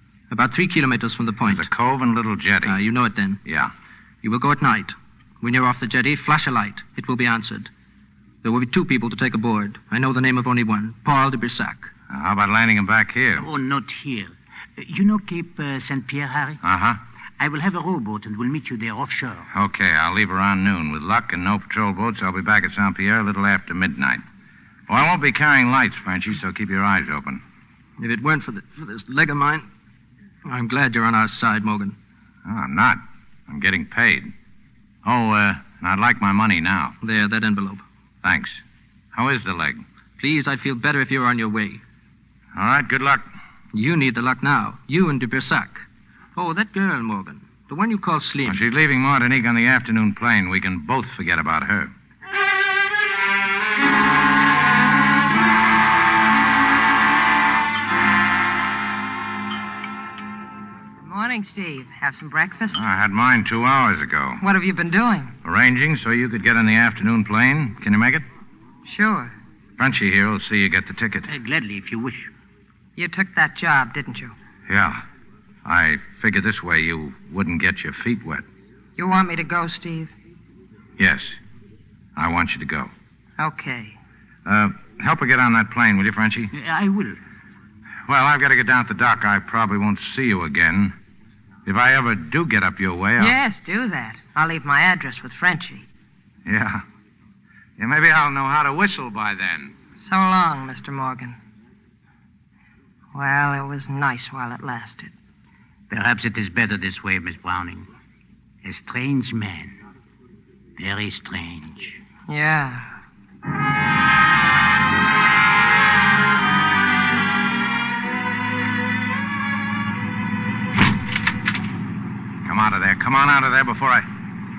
about three kilometers from the point. There's a cove and little jetty. Ah, you know it then. Yeah. You will go at night. When you're off the jetty, flash a light. It will be answered. There will be two people to take aboard. I know the name of only one Paul de Brissac. Uh, How about landing him back here? Oh, not here. Uh, You know Cape uh, St. Pierre, Harry? Uh huh. I will have a rowboat and we'll meet you there offshore. Okay, I'll leave around noon. With luck and no patrol boats, I'll be back at Saint Pierre a little after midnight. Well, I won't be carrying lights, Frenchie, so keep your eyes open. If it weren't for, the, for this leg of mine, I'm glad you're on our side, Morgan. No, I'm Ah, not. I'm getting paid. Oh, uh, and I'd like my money now. There, that envelope. Thanks. How is the leg? Please, I'd feel better if you were on your way. All right, good luck. You need the luck now. You and de Brissac. Oh, that girl, Morgan. The one you call Slim. Well, she's leaving Martinique on the afternoon plane. We can both forget about her. Morning, Steve. Have some breakfast? I had mine two hours ago. What have you been doing? Arranging so you could get on the afternoon plane. Can you make it? Sure. Frenchie here will see you get the ticket. gladly, if you wish. You took that job, didn't you? Yeah. I figure this way you wouldn't get your feet wet. You want me to go, Steve? Yes. I want you to go. Okay. Uh, help her get on that plane, will you, Frenchie? I will. Well, I've got to get down to the dock. I probably won't see you again. If I ever do get up your way, I'll... Yes, do that. I'll leave my address with Frenchie. Yeah. Yeah, maybe I'll know how to whistle by then. So long, Mr. Morgan. Well, it was nice while it lasted. Perhaps it is better this way, Miss Browning. A strange man. Very strange. Yeah. Come out of there. Come on out of there before I.